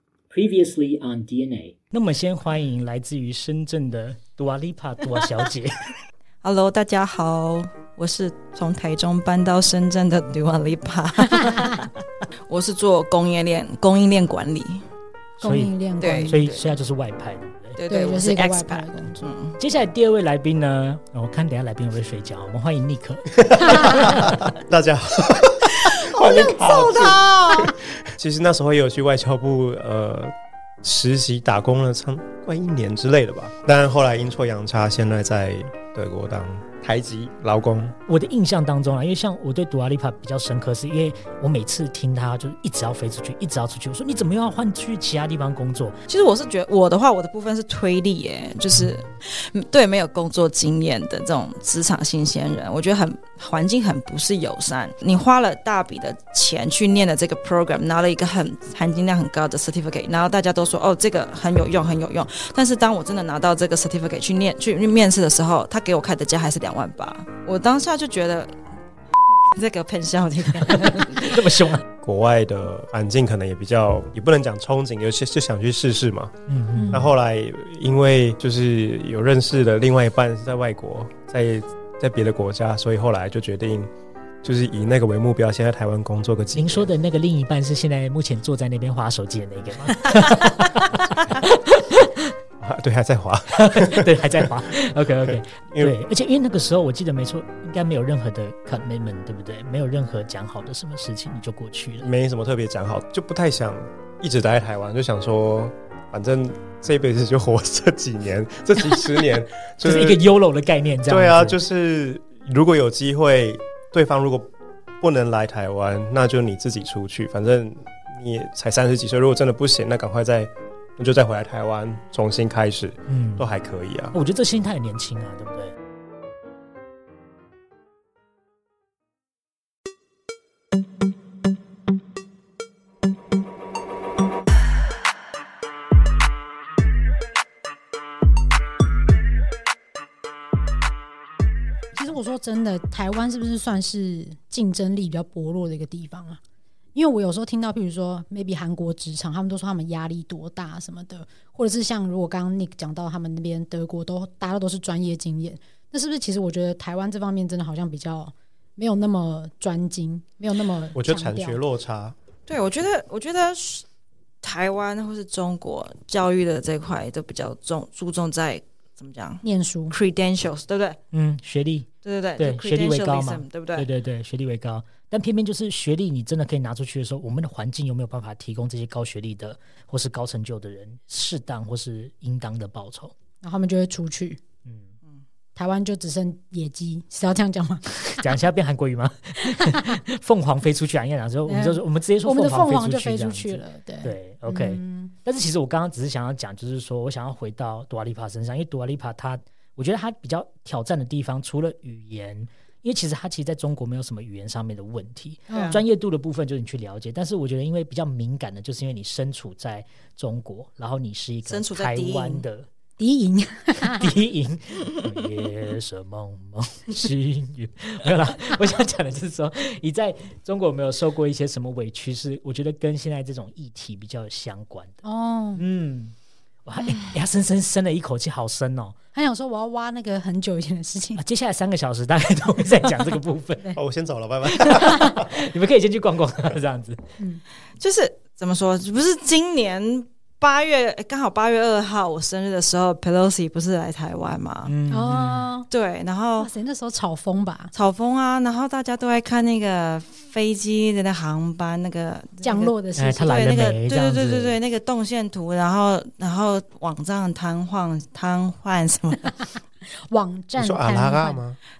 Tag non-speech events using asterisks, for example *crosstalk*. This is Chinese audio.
Previously on DNA，那么先欢迎来自于深圳的杜阿丽帕杜阿小姐。 Hello，大家好，我是从台中搬到深圳的 Dua Lipa，*laughs* 我是做供应链供应链管理，所供以应链对管理，所以现在就是外派，对不对？对，对我就是一个外 X 派的派，工作。嗯，接下来第二位来宾呢，哦我看等一下来宾会不会睡觉。我们欢迎尼克， *laughs* 大家好，好想揍他、其实那时候也有去外交部呃实习打工了，差快一年之类的吧。但后来阴错阳差，现在在德国当台籍劳工。我的印象当中啊，因为像我对杜阿丽帕比较深刻，是因为我每次听她就是一直要飞出去，一直要出去。我说你怎么又要换去其他地方工作？ *laughs* 其实我是觉得我的话，我的部分是推力耶，就是嗯对没有工作经验的这种职场新鲜人，我觉得很环境很不是友善。你花了大笔的钱去念了这个 program，拿了一个很含金量很高的 certificate，然后大家都说哦这个很有用很有用，但是当我真的拿到这个 certificate 去念去面试的时候，他给我开的价还是两万八，我当下就觉得 *laughs* 这个喷笑这个。这么凶啊？国外的环境可能也比较，也不能讲憧憬，有些就想去试试嘛。嗯嗯。那后来因为就是有认识的另外一半是在外国，在在别的国家，所以后来就决定就是以那个为目标，先在台湾工作个几年。您说的那个另一半是现在目前坐在那边划手机的那个吗？啊 *laughs* 对，还在华，对，还在划。OK OK。因为对，而且因为那个时候我记得没错，应该没有任何的 commitment，对不对？没有任何讲好的什么事情，你就过去了。没什么特别讲好，就不太想一直待在台湾，就想说，反正这一辈子就活这几年，这几十年， *laughs* 就就是一个 YOLO 的概念，这样对啊，子就是如果有机会，对方如果不能来台湾，那就你自己出去，反正你也才三十几岁，如果真的不行，那赶快再那就再回来台湾重新开始，嗯都还可以啊。我觉得这心态很年轻啊，对不对？其实我说真的，台湾是不是算是竞争力比较薄弱的一个地方啊？因为我有时候听到，譬如说，maybe 韩国职场，他们都说他们压力多大什么的，或者是像如果刚刚 Nick 讲到他们那边德国都大家都是专业经验，那是不是其实我觉得台湾这方面真的好像比较没有那么专精，没有那么我觉得强产调学落差，对，我觉得，我觉得是台湾或是中国教育的这块都比较重注重在怎么讲念书， credentials，对不对？嗯，学历，对对对对，学历为高嘛 credentialism，对不对对？对对，学历为高，但偏偏就是学历，你真的可以拿出去的时候，我们的环境有没有办法提供这些高学历的或是高成就的人适当或是应当的报酬？然后他们就会出去，嗯，台湾就只剩野鸡，是要这样讲吗？讲一下变韩国语吗？ *laughs* 凤凰飞出去啊！应该讲说，我们就是我们直接说我们的凤凰凰就飞飞出出去去这样子。啊了，对对，OK，、嗯但是其实我刚刚只是想要讲，就是说我想要回到杜阿丽帕身上，因为杜阿丽帕她，我觉得她比较挑战的地方，除了语言，因为其实她其实在中国没有什么语言上面的问题，对啊专业度的部分就是你去了解。但是我觉得，因为比较敏感的，就是因为你身处在中国，然后你是一个身处在台敌营湾的敌营，敌 *laughs* 营，夜色蒙蒙心雨。没有啦，我想讲的就是说，你在中国有没有受过一些什么委屈是？我觉得跟现在这种议题比较有相关 *laughs* 的。哦，嗯，哇，哎、欸，他深深深了一口气，好深哦、他想说我要挖那个很久以前的事情啊，接下来三个小时大概都会在讲这个部分，哦，我先走 *laughs* 了，拜拜。你们可以先去逛逛这样子。就是怎么说？不是今年八月诶刚好八月二号我生日的时候，Pelosi 不是来台湾嘛？ *laughs* 嗯，哦。对，然后哇塞，那时候炒风吧，吵风啊，然后大家都在看那个飞机的那航班那个降。落的事哎，情他，来了对那个没？对这样对子，对对对，那个动线图，然后然后网站瘫痪瘫痪什么的，网站 *laughs* 你说阿啊瘫啊拉痪嘎？吗？